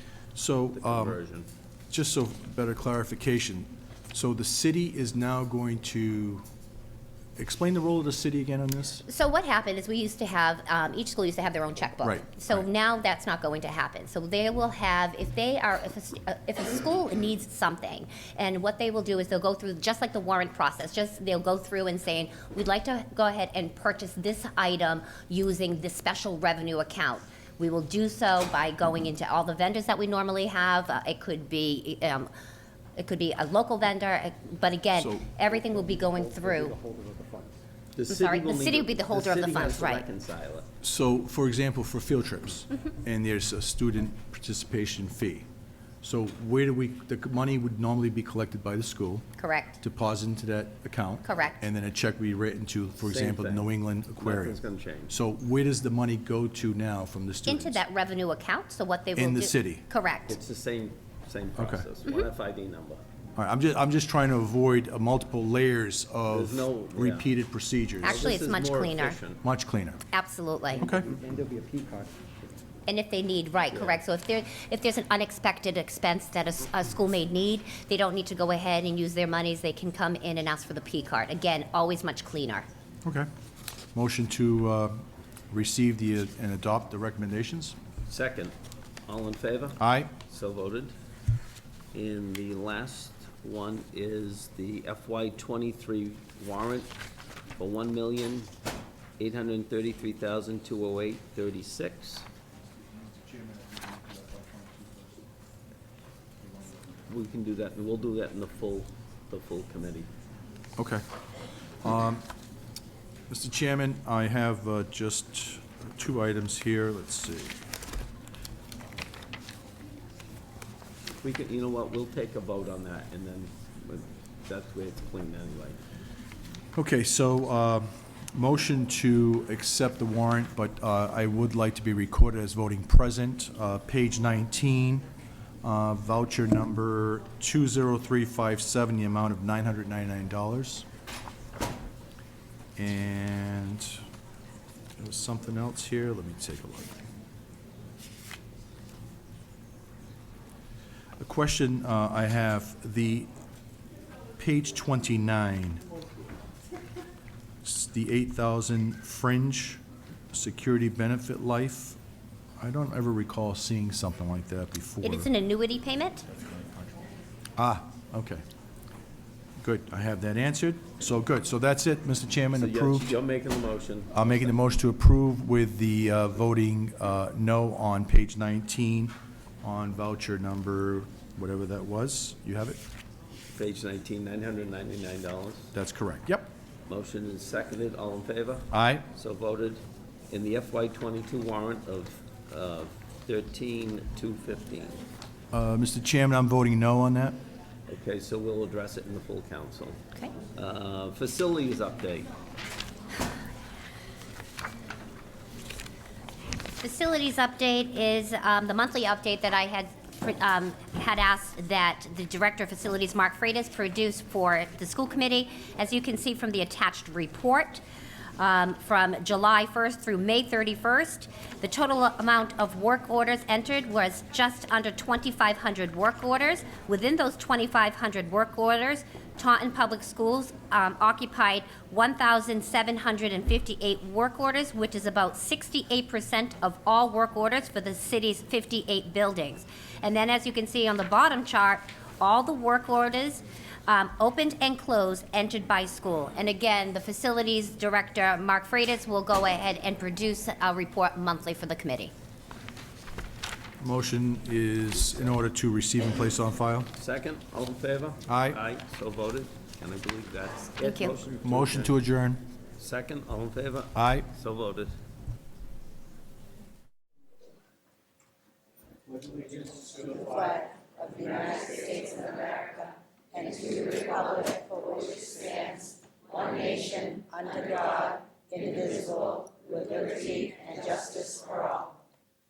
So, the um, conversion. just so better clarification, so the city is now going to, explain the role of the city again on this? So what happened is we used to have, um, each school used to have their own checkbook. Right, So right. now that's not going to happen. So they will have, if they are, if a, st- uh, if a school needs something, and what they will do is they'll go through, just like the warrant process, just, they'll go through and saying, we'd like to go ahead and purchase this item using this special revenue account. We will do so by going into all the vendors that we normally have. Uh, It could be, um, it could be a local vendor, uh, but So- again, everything will be going through. The sorry, city will the need city to- would be the holder of the funds, right. city has to reconcile it. So, for example, for field trips, Mm-hmm. and there's a student participation fee. So where do we, the money would normally be collected by the school, Correct. deposited into that account. Correct. And then a check be written to, for Same example, the thing. New England Aquarium. Nothing's gonna change. So where does the money go to now from the students? Into that revenue account, so what they will do. In the city. Correct. It's the same, same Okay. process, Mm-hmm. one FID number. All right, I'm just, I'm just trying to avoid uh, multiple layers There's of no- yeah. repeated procedures. Actually, This is it's much more cleaner. efficient. Much cleaner. Absolutely. Okay, And there'll be a peacock. And if they need, right, correct. So if there, if there's an unexpected expense that a, s- a school may need, they don't need to go ahead and use their monies. They can come in and ask for the P card. Again, always much cleaner. okay. Motion to uh, receive the, uh, and adopt the recommendations. Second, all in favor? Aye? So voted. And the last one is the FY twenty-three warrant for one million, eight hundred and thirty-three thousand, two oh eight, thirty-six. We can do that, and we'll do that in the full, the full committee. Okay. Um, Mr. Um, Chairman, I have uh, just two items here, let's see. We can, you know what, we'll take a vote on that, and then, but that's where it's clean anyway. Okay, so, uh, motion to accept the warrant, but uh, I would like to be recorded as voting present. Uh, Page 19, uh, voucher number 20357, the amount of $999. And there was something else here, let me take a look. A question uh, I have, the page 29, s- the 8,000 fringe security benefit life. I don't ever recall seeing something like that before. It is an annuity payment? Ah, okay. Good, I have that answered. So, good, so that's it, Mr. Chairman, So you're, approved. you're making the motion. I'm making the motion to approve with the uh, voting uh, no on page 19 on voucher number, whatever that was. You have it? Page nineteen, nine hundred ninety-nine dollars. That's correct. Yep. Motion is seconded, all in favor? Aye. So voted. In the FY twenty-two warrant of, uh thirteen, two fifteen. Uh, Mr. Chairman, I'm voting no on that. Okay, so we'll address it in the full council. Okay. Uh, facilities update. Facilities update is um, the monthly update that I had, um, had asked that the Director of Facilities, Mark Freitas, produce for the school committee. As you can see from the attached report, um, from July 1st through May 31st, the total amount of work orders entered was just under 2,500 work orders. Within those 2,500 work orders, Taunton Public Schools um, occupied 1,758 work orders, which is about 68% of all work orders for the city's 58 buildings. And then, as you can see on the bottom chart, all the work orders um, opened and closed entered by school. And again, the facilities director, Mark Freitas, will go ahead and produce a report monthly for the committee. Motion is in order to receive and place on file. Second, all in favor? Aye. Aye, so voted. And I believe that's it. Thank you. Motion to adjourn. Second, all in favor? Aye. So voted.